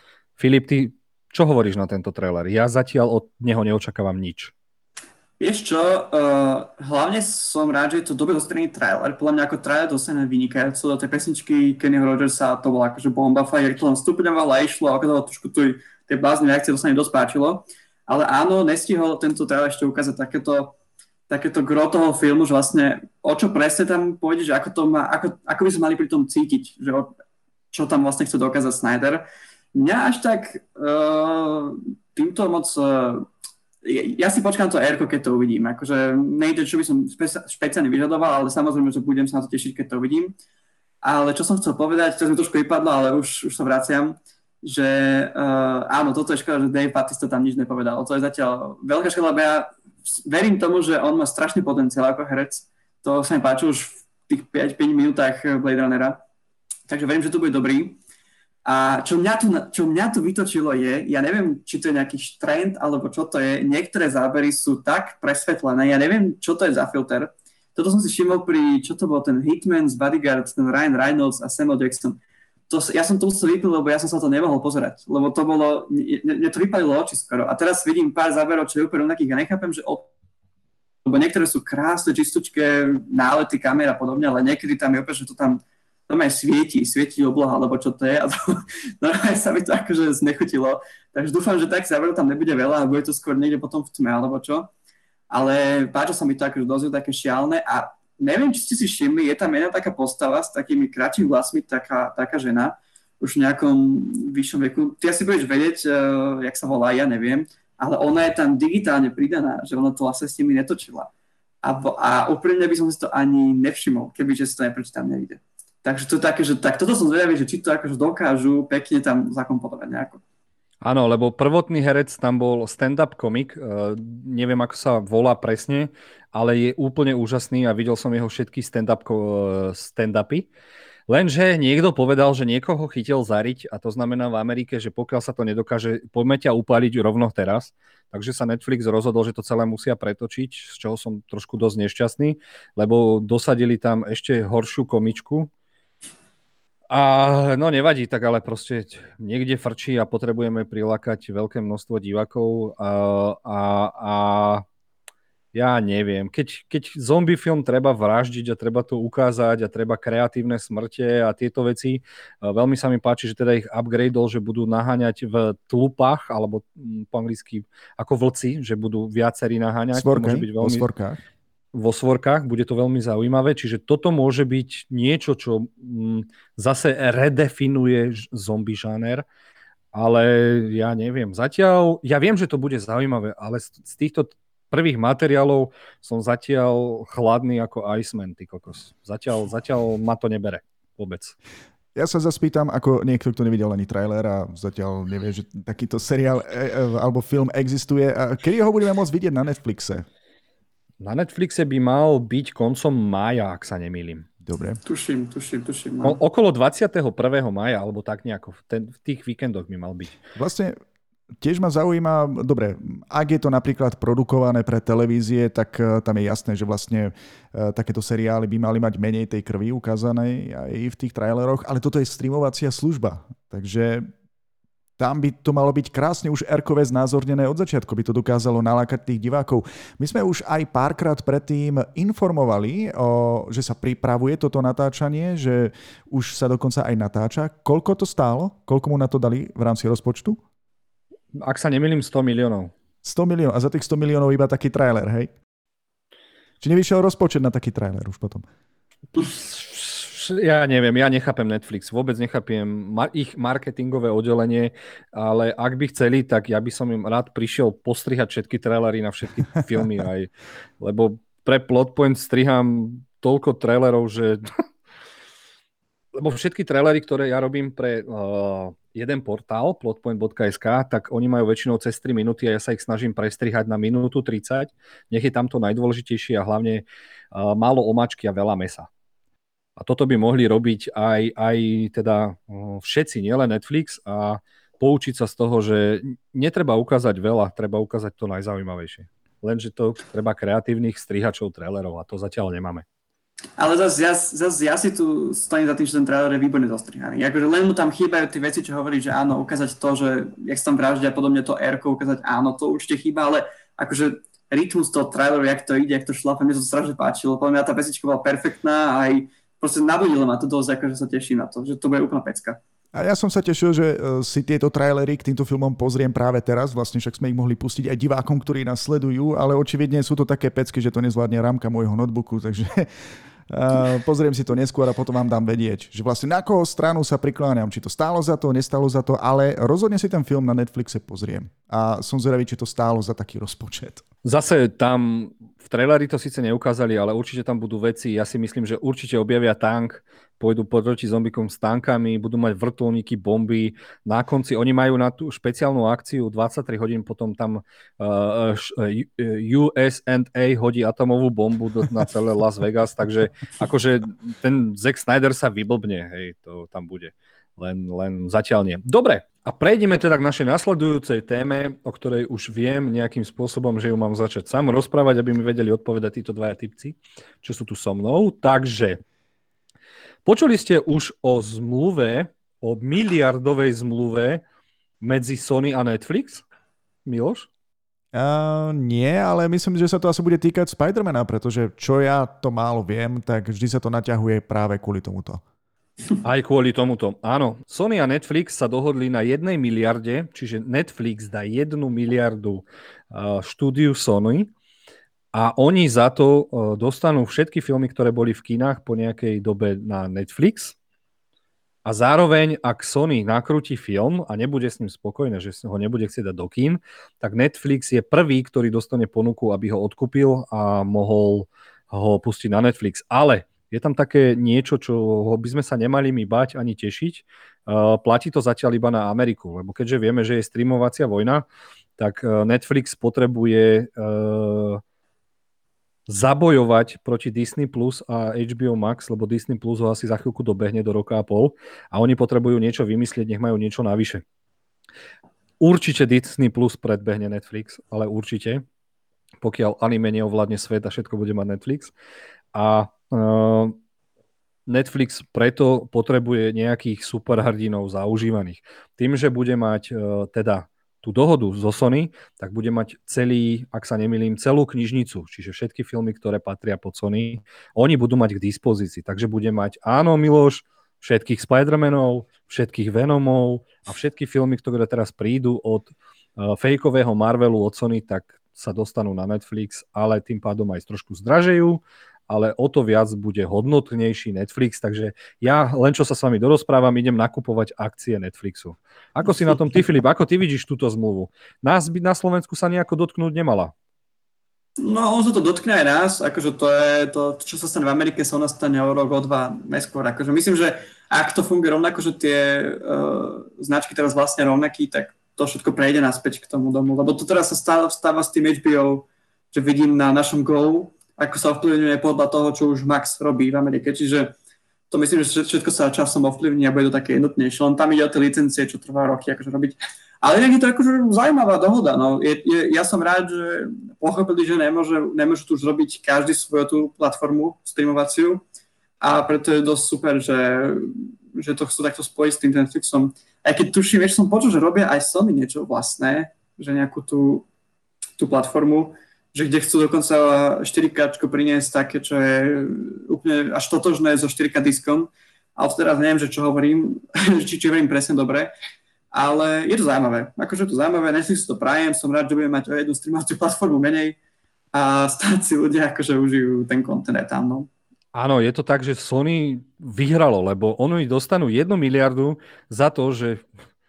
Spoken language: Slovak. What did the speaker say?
Filip, ty čo hovoríš na tento trailer? Ja zatiaľ od neho neočakávam nič. Vieš čo, uh, hlavne som rád, že je to dobre dostrený trailer. Podľa mňa ako trailer dostane vynikajúco do tej pesničky Kennyho Rogersa, to bola akože bomba, fajr, to len stupňovalo a išlo a okolo trošku tu tie blázne reakcie, to sa dosť páčilo. Ale áno, nestihol tento trailer ešte ukázať takéto, takéto gro toho filmu, že vlastne o čo presne tam pôjde, že ako, to má, ako, ako by sme mali pri tom cítiť, že o, čo tam vlastne chce dokázať Snyder. Mňa až tak uh, týmto moc uh, ja si počkám to r keď to uvidím. Akože nejde, čo by som špe- špeciálne vyžadoval, ale samozrejme, že budem sa na to tešiť, keď to uvidím. Ale čo som chcel povedať, to mi trošku vypadlo, ale už, už sa vraciam, že uh, áno, toto je škoda, že Dave Batista tam nič nepovedal. To je zatiaľ veľká škoda, lebo ja verím tomu, že on má strašný potenciál ako herec. To sa mi páči už v tých 5, 5 minútach Blade Runnera. Takže verím, že to bude dobrý. A čo mňa, tu, čo mňa tu vytočilo je, ja neviem, či to je nejaký trend, alebo čo to je, niektoré zábery sú tak presvetlené, ja neviem, čo to je za filter. Toto som si všimol pri, čo to bol, ten Hitman's Bodyguard, ten Ryan Reynolds a Samuel Jackson. To, ja som to musel vypnúť, lebo ja som sa to nemohol pozerať, lebo to bolo, mne to vypadilo oči skoro. A teraz vidím pár záberov, čo je úplne rovnakých a nechápem, že op- lebo niektoré sú krásne, čistúčké, nálety, kamer a podobne, ale niekedy tam je opäť, že to tam normálne svieti, svieti obloha, alebo čo to je a to, normálne sa mi to akože znechutilo. Takže dúfam, že tak záveru tam nebude veľa a bude to skôr niekde potom v tme alebo čo. Ale páčilo sa mi to akože dosť také šialné a neviem, či ste si všimli, je tam jedna taká postava s takými kratšími vlasmi, taká, taká žena, už v nejakom vyššom veku. Ty asi budeš vedieť, uh, jak sa volá, ja neviem, ale ona je tam digitálne pridaná, že ona to vlastne s nimi netočila. A, a úprimne by som si to ani nevšimol, kebyže si to neprečítam niekde. Takže to je také, že tak toto som zvedavý, že či to akože dokážu pekne tam zakomponovať nejako. Áno, lebo prvotný herec tam bol stand-up komik, uh, neviem ako sa volá presne, ale je úplne úžasný a videl som jeho všetky stand-up, uh, stand-upy. Lenže niekto povedal, že niekoho chytil zariť a to znamená v Amerike, že pokiaľ sa to nedokáže, poďme ťa upaliť rovno teraz. Takže sa Netflix rozhodol, že to celé musia pretočiť, z čoho som trošku dosť nešťastný, lebo dosadili tam ešte horšiu komičku, a no nevadí, tak ale proste niekde frčí a potrebujeme prilákať veľké množstvo divákov a, a, a ja neviem. Keď, keď zombie film treba vraždiť a treba to ukázať a treba kreatívne smrte a tieto veci, veľmi sa mi páči, že teda ich upgradeol, že budú naháňať v tlupách, alebo po anglicky ako vlci, že budú viacerí naháňať. Svorky, to môže byť veľmi vo svorkách, bude to veľmi zaujímavé, čiže toto môže byť niečo, čo mm, zase redefinuje zombie žáner, ale ja neviem, zatiaľ, ja viem, že to bude zaujímavé, ale z, týchto prvých materiálov som zatiaľ chladný ako Iceman, ty kokos. Zatiaľ, zatiaľ ma to nebere vôbec. Ja sa zaspýtam, ako niekto, kto nevidel ani trailer a zatiaľ nevie, že takýto seriál e, e, alebo film existuje. Kedy ho budeme môcť vidieť na Netflixe? Na Netflixe by mal byť koncom mája, ak sa nemýlim. Dobre. Tuším, tuším, tuším. No. Okolo 21. maja, alebo tak nejako, v, ten, v tých víkendoch by mal byť. Vlastne Tiež ma zaujíma, dobre, ak je to napríklad produkované pre televízie, tak eh, tam je jasné, že vlastne eh, takéto seriály by mali mať menej tej krvi ukázanej aj v tých traileroch, ale toto je streamovacia služba. Takže tam by to malo byť krásne už erkové znázornené od začiatku, by to dokázalo nalákať tých divákov. My sme už aj párkrát predtým informovali, o, že sa pripravuje toto natáčanie, že už sa dokonca aj natáča. Koľko to stálo? Koľko mu na to dali v rámci rozpočtu? Ak sa nemýlim, 100 miliónov. 100 miliónov. A za tých 100 miliónov iba taký trailer, hej? Či nevyšiel rozpočet na taký trailer už potom? Ja neviem, ja nechápem Netflix, vôbec nechápem ich marketingové oddelenie, ale ak by chceli, tak ja by som im rád prišiel postrihať všetky trailery na všetky filmy aj, lebo pre Plotpoint striham toľko trailerov, že lebo všetky trailery, ktoré ja robím pre uh, jeden portál, plotpoint.sk, tak oni majú väčšinou cez 3 minúty a ja sa ich snažím prestrihať na minútu 30. Nech je tam to najdôležitejšie a hlavne uh, málo omačky a veľa mesa. A toto by mohli robiť aj, aj teda všetci, nielen Netflix a poučiť sa z toho, že netreba ukázať veľa, treba ukázať to najzaujímavejšie. Lenže to treba kreatívnych strihačov trailerov a to zatiaľ nemáme. Ale zase ja, zase ja si tu stojím za tým, že ten trailer je výborne zostrihaný. Akože len mu tam chýbajú tie veci, čo hovorí, že áno, ukázať to, že jak sa tam vraždia podobne to r ukázať áno, to určite chýba, ale akože rytmus toho traileru, jak to ide, jak to šlape, mne to strašne páčilo. Podľa mňa tá vesička bola perfektná aj proste nabudilo ma to dosť, akože sa teším na to, že to bude úplná pecka. A ja som sa tešil, že e, si tieto trailery k týmto filmom pozriem práve teraz, vlastne však sme ich mohli pustiť aj divákom, ktorí nás sledujú, ale očividne sú to také pecky, že to nezvládne rámka môjho notebooku, takže uh, pozriem si to neskôr a potom vám dám vedieť, že vlastne na koho stranu sa prikláňam, či to stálo za to, nestalo za to, ale rozhodne si ten film na Netflixe pozriem. A som zvedavý, či to stálo za taký rozpočet. Zase tam v traileri to síce neukázali, ale určite tam budú veci. Ja si myslím, že určite objavia tank, pôjdu proti zombikom s tankami, budú mať vrtulníky, bomby. Na konci oni majú na tú špeciálnu akciu 23 hodín, potom tam uh, USA hodí atomovú bombu na celé Las Vegas, takže akože ten Zack Snyder sa vyblbne, hej, to tam bude. Len, len zatiaľ nie. Dobre, a prejdeme teda k našej nasledujúcej téme, o ktorej už viem nejakým spôsobom, že ju mám začať sám rozprávať, aby mi vedeli odpovedať títo dvaja typci, čo sú tu so mnou. Takže Počuli ste už o zmluve, o miliardovej zmluve medzi Sony a Netflix? Miloš? Uh, nie, ale myslím, že sa to asi bude týkať Spidermana, pretože čo ja to málo viem, tak vždy sa to naťahuje práve kvôli tomuto. Aj kvôli tomuto. Áno, Sony a Netflix sa dohodli na jednej miliarde, čiže Netflix dá jednu miliardu štúdiu Sony a oni za to dostanú všetky filmy, ktoré boli v kinách po nejakej dobe na Netflix. A zároveň, ak Sony nakrúti film a nebude s ním spokojné, že ho nebude chcieť dať do kín, tak Netflix je prvý, ktorý dostane ponuku, aby ho odkúpil a mohol ho pustiť na Netflix. Ale je tam také niečo, čo by sme sa nemali mi bať ani tešiť. Uh, platí to zatiaľ iba na Ameriku, lebo keďže vieme, že je streamovacia vojna, tak Netflix potrebuje uh, zabojovať proti Disney Plus a HBO Max, lebo Disney Plus ho asi za chvíľku dobehne do roka a pol a oni potrebujú niečo vymyslieť, nech majú niečo navyše. Určite Disney Plus predbehne Netflix, ale určite, pokiaľ anime neovládne svet a všetko bude mať Netflix. A uh, Netflix preto potrebuje nejakých superhrdinov zaužívaných. Tým, že bude mať uh, teda tú dohodu zo Sony, tak bude mať celý, ak sa nemýlim, celú knižnicu, čiže všetky filmy, ktoré patria pod Sony, oni budú mať k dispozícii. Takže bude mať, áno, Miloš, všetkých Spider-Manov, všetkých Venomov a všetky filmy, ktoré teraz prídu od uh, fejkového Marvelu od Sony, tak sa dostanú na Netflix, ale tým pádom aj trošku zdražejú ale o to viac bude hodnotnejší Netflix, takže ja len čo sa s vami dorozprávam, idem nakupovať akcie Netflixu. Ako si na tom ty, Filip, ako ty vidíš túto zmluvu? Nás by na Slovensku sa nejako dotknúť nemala. No, on sa to dotkne aj nás, akože to je to, čo sa stane v Amerike, sa u nás stane o rok, o dva neskôr. Akože myslím, že ak to funguje rovnako, že tie uh, značky teraz vlastne rovnaký, tak to všetko prejde naspäť k tomu domu, lebo to teraz sa stáva, stáva s tým HBO, že vidím na našom Go, ako sa ovplyvňuje podľa toho, čo už Max robí v Amerike. Čiže to myslím, že všetko sa časom ovplyvní a bude to také jednotnejšie. Len tam ide o tie licencie, čo trvá roky akože robiť. Ale je to akože zaujímavá dohoda. No. Je, je, ja som rád, že pochopili, že nemôže, nemôžu tu už robiť každý svoju tú platformu streamovaciu a preto je dosť super, že, že to chcú takto spojiť s tým Netflixom. Aj keď tuším, vieš, som počul, že robia aj Sony niečo vlastné, že nejakú tú, tú platformu, že kde chcú dokonca 4K priniesť také, čo je úplne až totožné so 4K diskom. Ale teraz neviem, že čo hovorím, či, či hovorím presne dobre. Ale je to zaujímavé. Akože je to zaujímavé, Netflix to prajem, som rád, že budeme mať o jednu streamovaciu platformu menej a stáť si ľudia akože užijú ten kontent tam. No. Áno, je to tak, že Sony vyhralo, lebo oni dostanú jednu miliardu za to, že